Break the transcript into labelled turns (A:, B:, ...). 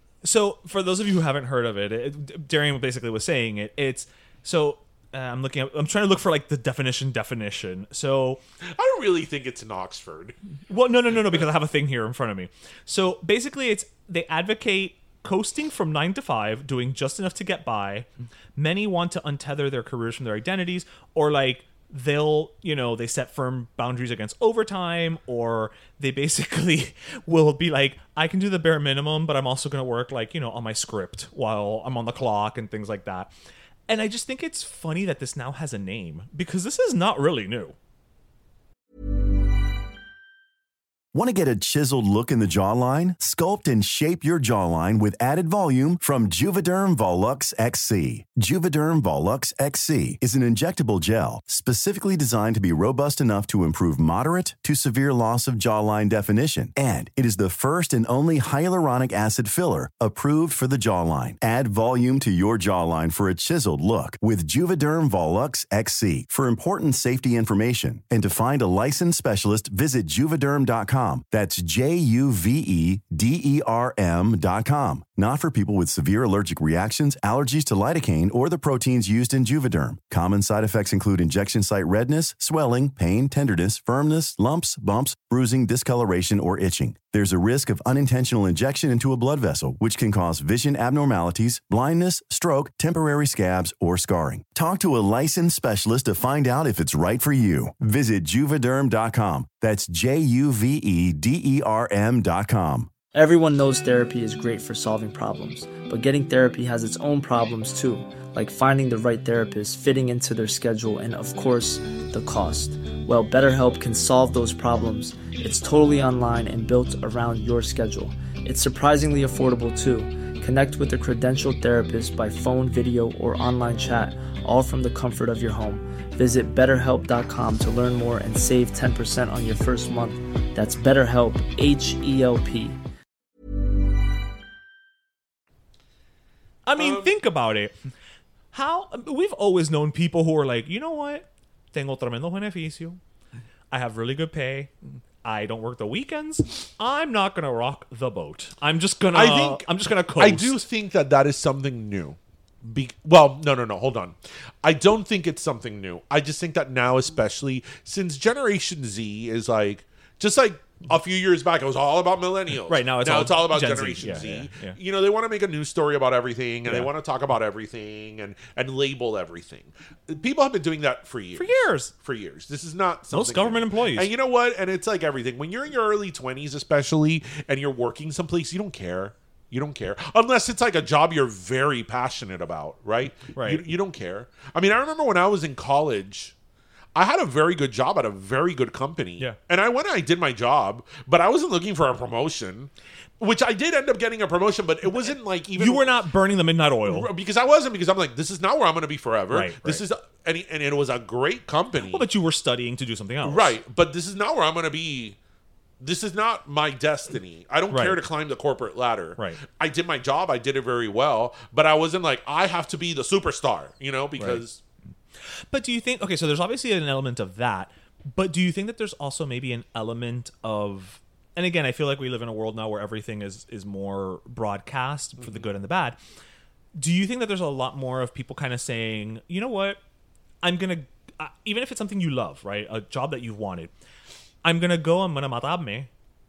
A: So, for those of you who haven't heard of it, it Darian basically was saying it. It's so uh, I'm looking at, I'm trying to look for like the definition definition. So,
B: I don't really think it's in Oxford.
A: Well, no, no, no, no, because I have a thing here in front of me. So basically, it's they advocate coasting from nine to five, doing just enough to get by. Many want to untether their careers from their identities, or like they'll, you know, they set firm boundaries against overtime, or they basically will be like, I can do the bare minimum, but I'm also going to work like, you know, on my script while I'm on the clock and things like that. And I just think it's funny that this now has a name because this is not really new.
C: Want to get a chiseled look in the jawline? Sculpt and shape your jawline with added volume from Juvederm Volux XC. Juvederm Volux XC is an injectable gel specifically designed to be robust enough to improve moderate to severe loss of jawline definition. And it is the first and only hyaluronic acid filler approved for the jawline. Add volume to your jawline for a chiseled look with Juvederm Volux XC for important safety information. And to find a licensed specialist, visit juvederm.com. That's J U V E D E R M.com. Not for people with severe allergic reactions, allergies to lidocaine, or the proteins used in Juvederm. Common side effects include injection site redness, swelling, pain, tenderness, firmness, lumps, bumps, bruising, discoloration, or itching. There's a risk of unintentional injection into a blood vessel, which can cause vision abnormalities, blindness, stroke, temporary scabs, or scarring. Talk to a licensed specialist to find out if it's right for you. Visit juvederm.com. That's J U V E D E R M.com.
D: Everyone knows therapy is great for solving problems, but getting therapy has its own problems too, like finding the right therapist, fitting into their schedule, and of course, the cost. Well, BetterHelp can solve those problems. It's totally online and built around your schedule. It's surprisingly affordable too. Connect with a credentialed therapist by phone, video, or online chat, all from the comfort of your home. Visit betterhelp.com to learn more and save 10% on your first month. That's BetterHelp, H E L P.
A: I mean,
B: Um,
A: think about it. How we've always known people who are like, you know what? Tengo tremendo beneficio. I have really good pay. I don't work the weekends. I'm not gonna rock the boat. I'm just gonna.
B: I think
A: I'm just gonna coast.
B: I do think that that is something new. Be- well, no, no, no. Hold on. I don't think it's something new. I just think that now, especially since Generation Z is like, just like a few years back, it was all about millennials.
A: Right, now it's
B: now
A: all
B: it's all about
A: Gen Z.
B: Generation
A: Yeah,
B: Z.
A: yeah, yeah.
B: You know, they want to make a news story about everything, and they
A: Yeah.
B: want to talk about everything, and and label everything. People have been doing that for years
A: for years.
B: for years. This is not something
A: Those government employees.
B: And you know what? And it's like everything. When you're in your early 20s, especially, and you're working someplace, you don't care. You don't care unless it's like a job you're very passionate about, right?
A: Right.
B: You, you don't care. I mean, I remember when I was in college, I had a very good job at a very good company.
A: Yeah.
B: And I went and I did my job, but I wasn't looking for a promotion, which I did end up getting a promotion, but it wasn't like even
A: You were not burning the midnight oil.
B: because I wasn't because I'm like this is not where I'm going to be forever.
A: Right,
B: This
A: right.
B: is and, it- and it was a great company.
A: Well, but you were studying to do something else.
B: Right, but this is not where I'm going to be. This is not my destiny. I don't
A: Right.
B: care to climb the corporate ladder.
A: Right.
B: I did my job. I did it very well, but I wasn't like I have to be the superstar, you know, because
A: But do you think okay, so there's obviously an element of that, but do you think that there's also maybe an element of and again, I feel like we live in a world now where everything is is more broadcast for
B: Mm-hmm.
A: the good and the bad. Do you think that there's a lot more of people kind of saying, "You know what? I'm going to uh, even if it's something you love, right? A job that you've wanted. I'm going to go, I'm going to matarme